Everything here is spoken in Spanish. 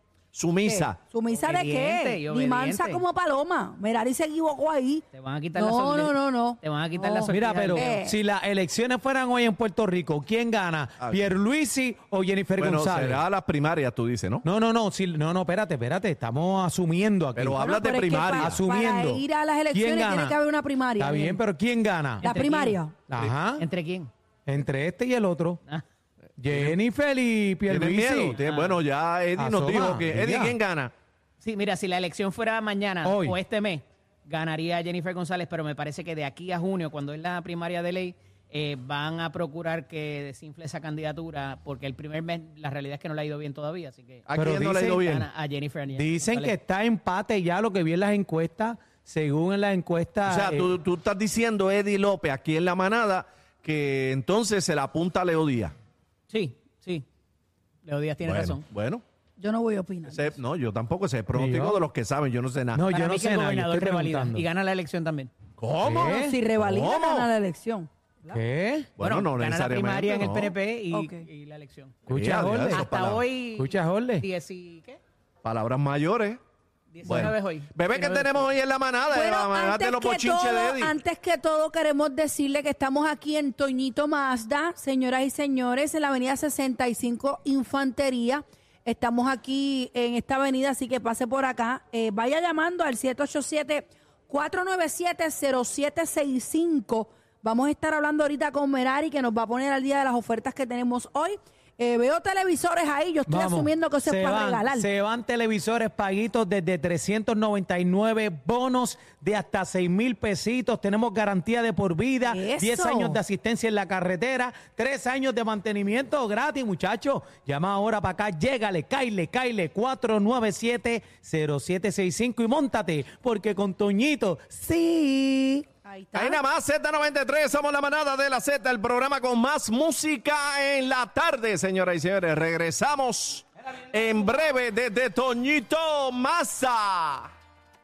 Sumisa. ¿Sumisa de Obediente y qué? Ni obediente. mansa como paloma. Merari se equivocó ahí. Te van a quitar la No, sortija. no, no, no. Te van a quitar No. la sortija. Mira, pero Eh. si las elecciones fueran hoy en Puerto Rico, ¿quién gana? Ah, ¿Pierluisi o Jennifer Bueno, González? será las primarias, tú dices, ¿no? No, no, no, si- no, no, espérate, espérate, estamos asumiendo aquí. Pero habla- Bueno, Hablas de pero es que primaria. para- Para asumiendo. ir a las ¿Quién elecciones gana? tiene que haber una primaria. Está bien, pero ¿quién gana? La Entre primaria. Ajá. Entre, ¿Entre quién? este y el otro. Ah. Jennifer y ¿Tienes miedo? Pierluisi. Tienes- Bueno, ya Eddie nos Asoma, dijo que. Eddie, ya. ¿quién gana? Sí, mira, si la elección fuera mañana Hoy. o este mes, ganaría Jennifer González, pero me parece que de aquí a junio, cuando es la primaria de ley, eh, van a procurar que desinfle esa candidatura, porque el primer mes la realidad es que no le ha ido bien todavía, así que ¿A Pero quién no le ha ido bien? dicen- gana a Jennifer. Ah, Dicen que González. está empate ya lo que vi en las encuestas, según en las O encuestas. sea, eh, tú, tú estás diciendo, Eddie López, aquí en la manada, que entonces se la apunta a Leo Díaz. Sí, sí. Leo Díaz tiene bueno, razón. Bueno, Yo no voy a opinar. ese- no, yo tampoco sé. Pronóstico yo? de los que saben, yo no sé nada. No, Para yo mí no que sé el nada, yo gobernador estoy revalida preguntando. y gana la elección también. ¿Cómo? ¿Qué? Si revalida, ¿Cómo? gana la elección. eh, ¿Qué? Bueno, no gana la necesariamente, primaria en el no. PNP y, Ok. y la elección. Escucha, Sí, Jorge. adiós, eso Hasta palabra. hoy. Escucha, Jorge. Diez y qué? Palabras mayores. 19 es hoy. Bebé, ¿qué 19 es tenemos hoy en la manada? En la Bueno, manada antes de los que, bochinches de Eddie. todo, antes que todo, queremos decirle que estamos aquí en Toñito Mazda, señoras y señores, en la avenida 65 Infantería. Estamos aquí en esta avenida, así que pase por acá. Eh, vaya llamando al 787-497-0765. Vamos a estar hablando ahorita con Merari, que nos va a poner al día de las ofertas que tenemos hoy. Eh, veo televisores ahí, yo estoy Vamos. asumiendo que eso es para van, regalar. Se van televisores paguitos desde 399 bonos de hasta 6 mil pesitos. Tenemos garantía de por vida, Eso. 10 años de asistencia en la carretera, 3 años de mantenimiento gratis, muchachos. Llama ahora para acá, llégale, caile, caile, 497-0765 y montate, porque con Toñito, sí. Ahí está. Ahí nada más, Z93, somos la manada de la Z, el programa con más música en la tarde, señoras y señores. Regresamos en breve desde Toñito Massa.